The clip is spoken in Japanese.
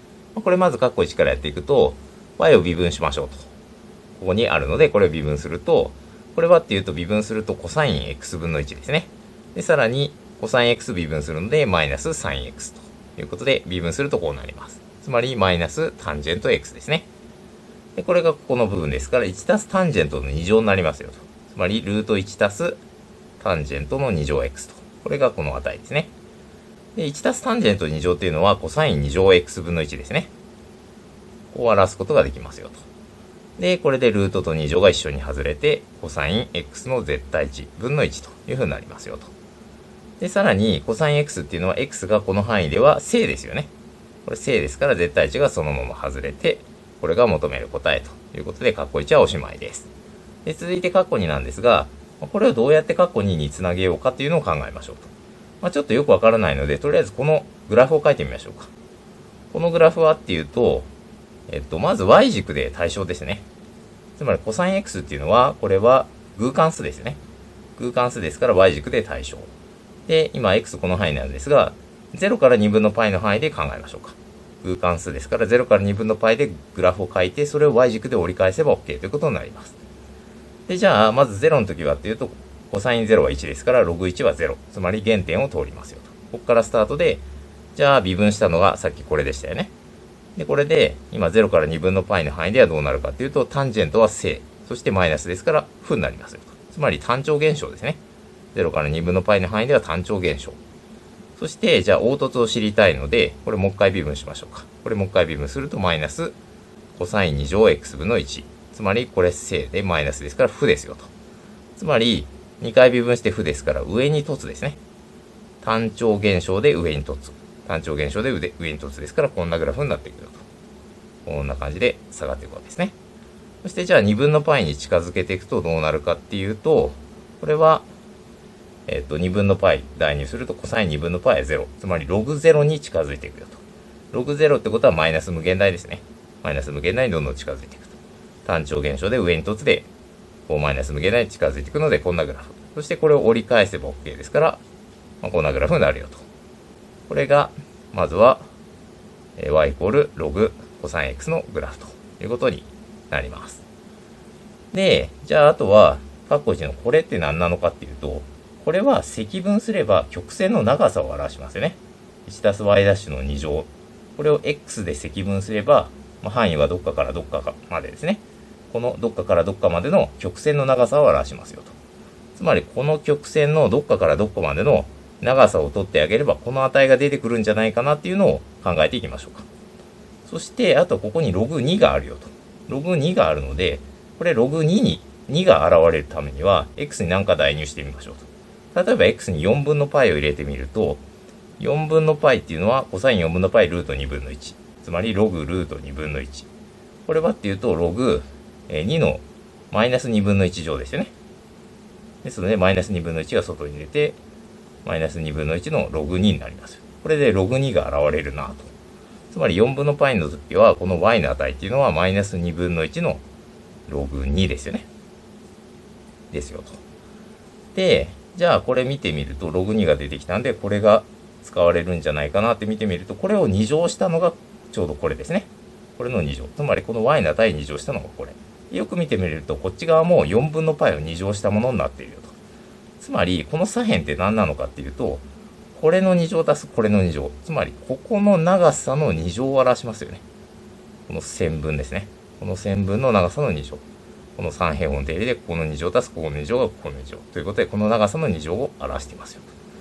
これまず括弧1からやっていくと、y を微分しましょうと。ここにあるので、これを微分すると、これはっていうと微分するとコサイン x 分の1ですね。で、さらに、コサイン x 微分するので、マイナス sinx ということで、微分するとこうなります。つまり、マイナスタンジェント x ですね。で、これがここの部分ですから、1たすタンジェントの2乗になりますよと。つまり、ルート1たすタンジェントの2乗 x と。これがこの値ですね。で、1たすタンジェント2乗っていうのは、コサイン2乗 x 分の1ですね。こう表すことができますよと。で、これでルートと2乗が一緒に外れて、コサイン x の絶対値分の1というふうになりますよと。で、さらに、コサイン x っていうのは x がこの範囲では正ですよね。これ正ですから絶対値がそのまま外れて、これが求める答えということで、括弧1はおしまいです。で、続いて括弧2なんですが、これをどうやって括弧2につなげようかというのを考えましょうと。まあ、ちょっとよくわからないので、とりあえずこのグラフを書いてみましょうか。このグラフはっていうと、えっと、まず y 軸で対象ですね。つまり、コサイン x っていうのは、これは偶関数ですね。偶関数ですから y 軸で対象。で、今 x この範囲なんですが、0から2分の π の範囲で考えましょうか。関数ですから、0から2分の π でグラフを書いて、それを y 軸で折り返せば OK ということになります。で、じゃあ、まず0の時はっていうと、コサイン0は1ですから、ログ1は0。つまり原点を通りますよと。ここからスタートで、じゃあ微分したのがさっきこれでしたよね。で、これで、今0から2分の π の範囲ではどうなるかっていうと、タンジェントは正。そしてマイナスですから、負になりますよと。つまり単調現象ですね。0から2分の π の範囲では単調現象。そして、じゃあ、凹凸を知りたいので、これもう一回微分しましょうか。これもう一回微分すると、マイナス、コサイン2乗 x 分の1。つまり、これ正でマイナスですから負ですよと。つまり、2回微分して負ですから上に凸ですね。単調現象で上に凸。単調現象で上に凸ですから、こんなグラフになってくると。こんな感じで下がっていくわけですね。そしてじゃあ2分の π に近づけていくとどうなるかっていうと、これはえっ、と、2分の π 代入すると、コサイン2分の π は0。つまり、ログ0に近づいていくよと。ログ0ってことはマイナス無限大ですね。マイナス無限大にどんどん近づいていくと。単調現象で上に凸で、こうマイナス無限大に近づいていくので、こんなグラフ。そしてこれを折り返せば OK ですから、まあ、こんなグラフになるよと。これが、まずは、え y イコールログコサイン x のグラフということになります。で、じゃああとは、括弧1のこれって何なのかっていうと、これは積分すれば曲線の長さを表しますよね。1たす y' の2乗。これを x で積分すれば、まあ、範囲はどっかからどっかまでですね。このどっかからどっかまでの曲線の長さを表しますよと。つまりこの曲線のどっかからどっかまでの長さを取ってあげれば、この値が出てくるんじゃないかなっていうのを考えていきましょうか。そして、あとここにログ2があるよと。ログ2があるので、これログ2に2が現れるためには、x に何か代入してみましょうと。例えば x に4分の π を入れてみると、4分の π っていうのは、コサイン4分の π ルート2分の1。つまり、ログルート2分の1。これはっていうと、ログ2のマイナス2分の1乗ですよね。ですので、マイナス2分の1が外に出て、マイナス2分の1のログ2になります。これでログ2が現れるなと。つまり4分の π の時は、この y の値っていうのは、マイナス2分の1のログ2ですよね。ですよと。で、じゃあこれ見てみると、ログ2が出てきたんで、これが使われるんじゃないかなって見てみると、これを2乗したのがちょうどこれですね。これの2乗。つまりこの y の値2乗したのがこれ。よく見てみると、こっち側も4分の π を2乗したものになっているよと。つまり、この左辺って何なのかっていうと、これの2乗足すこれの2乗。つまり、ここの長さの2乗を表しますよね。この線分ですね。この線分の長さの2乗。この三平方の定理で、ここの2乗足すここの2乗がここの2乗。ということで、この長さの2乗を表していますよと。